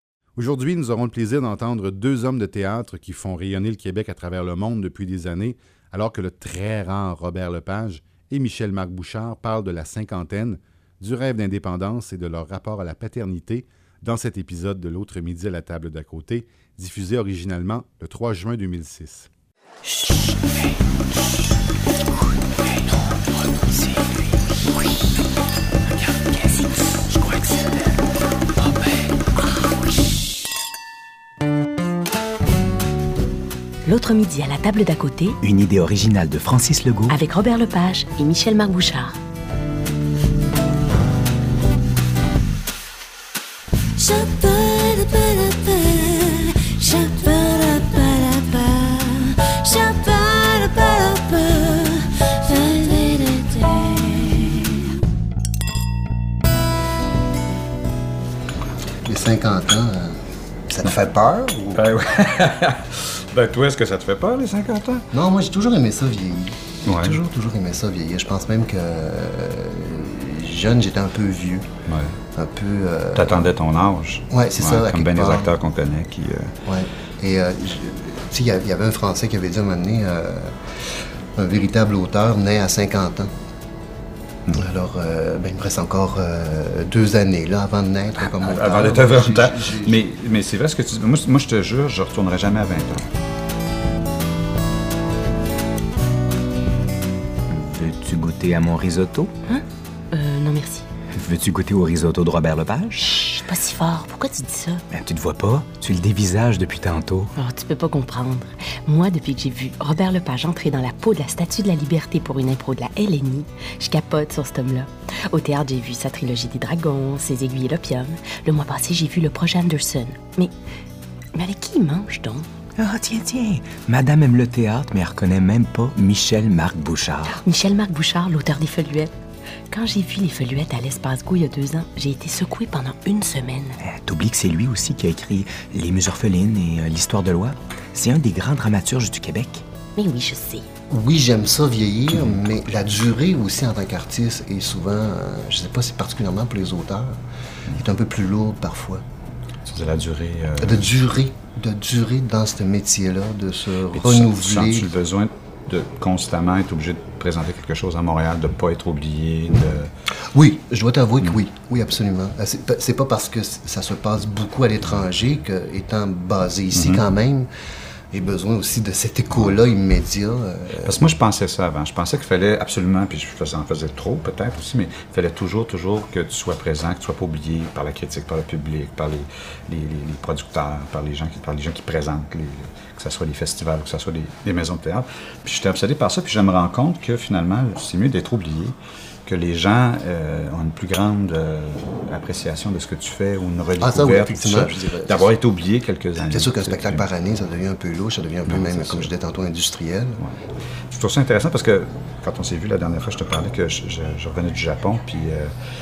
Aujourd'hui, nous aurons le plaisir d'entendre deux hommes de théâtre qui font rayonner le Québec à travers le monde depuis des années, alors que le très rare Robert Lepage et Michel-Marc Bouchard parlent de la cinquantaine, du rêve d'indépendance et de leur rapport à la paternité dans cet épisode de L'autre midi à la table d'à côté, diffusé originalement le 3 juin 2006. L'autre midi à la table d'à côté, Une idée originale de Francis Legault avec Robert Lepage et Michel-Marc Bouchard. 50 ans, euh, ça te fait peur? ou- Ben ouais. ben toi, est-ce que ça te fait peur, les 50 ans? Non, moi j'ai toujours aimé ça vieillir. Ouais. J'ai toujours, toujours aimé ça vieillir. Je pense même que euh, jeune, j'étais un peu vieux. Ouais. Un peu. euh, T'attendais ton âge. Ouais, c'est ça, Comme bien des acteurs qu'on connaît qui... euh, Ouais. Et euh, je- tu sais, il y y avait un Français qui avait dit à un moment donné, un véritable auteur naît à 50 ans. Hmm. Alors, euh, ben, il me reste encore euh, deux années là, avant de naître comme auteur. Avant d'être à 20 J'ai- ans. j'ai- j'ai- Mais, mais c'est vrai ce que tu dis. Moi, moi, je te jure, je retournerai jamais à 20 ans. Veux-tu goûter à mon risotto? Euh, non merci. Veux-tu goûter au risotto de Robert Lepage? Pas si fort. Pourquoi tu dis ça? Ben, tu te vois pas? Tu le dévisages depuis tantôt. Oh, tu peux pas comprendre. Moi, depuis que j'ai vu Robert Lepage entrer dans la peau de la Statue de la Liberté pour une impro de la LNI, je capote sur cet homme-là. Au théâtre, j'ai vu sa trilogie des dragons, ses aiguilles et l'opium. Le mois passé, j'ai vu le projet Anderson. Mais, mais avec qui il mange donc? Ah, tiens, tiens. Madame aime le théâtre, mais elle reconnaît même pas Michel-Marc Bouchard. Michel-Marc Bouchard, l'auteur des Feuilluettes. Quand j'ai vu les Feuilluettes à l'Espace Go il y a deux ans, j'ai été secouée pendant une semaine. Euh, T'oublies que c'est lui aussi qui a écrit Les Muses orphelines et euh, l'Histoire de loi? C'est un des grands dramaturges du Québec. Mais oui, je sais. Oui, j'aime ça vieillir, mais la durée aussi en tant qu'artiste est souvent, euh, je sais pas si particulièrement pour les auteurs, est un peu plus lourde parfois. Dis la durée... euh, De durer, de durer dans ce métier-là, de se Tu renouveler. sens-tu le besoin de constamment être obligé de présenter quelque chose à Montréal, de pas être oublié, de... Oui, je dois t'avouer que oui, oui, absolument. Euh, C'est pas- parce que ça se passe beaucoup à l'étranger que, étant basé ici quand même, j'ai besoin aussi de cet écho-là immédiat. euh, Parce que moi, je pensais ça avant. Je pensais qu'il fallait absolument, puis je en faisais trop peut-être aussi, mais il fallait toujours, toujours que tu sois présent, que tu sois pas oublié par la critique, par le public, par les, les, les- producteurs, par les gens qui, par les gens qui présentent, les- que ce soit les festivals, que ce soit les maisons de théâtre. Puis j'étais obsédé par ça, puis je me rends compte que finalement, c'est mieux d'être oublié, que les gens euh, ont une plus grande euh, appréciation de ce que tu fais ou une redécouverte, Ah, oui, je dirais. d'avoir été oublié quelques années. C'est sûr qu'un spectacle par année, ça devient un peu louche, ça devient un peu Non, même, comme je disais tantôt, industriel. Je trouve ça intéressant parce que quand on s'est vu la dernière fois, je te parlais que je, je- je revenais du Japon, puis euh,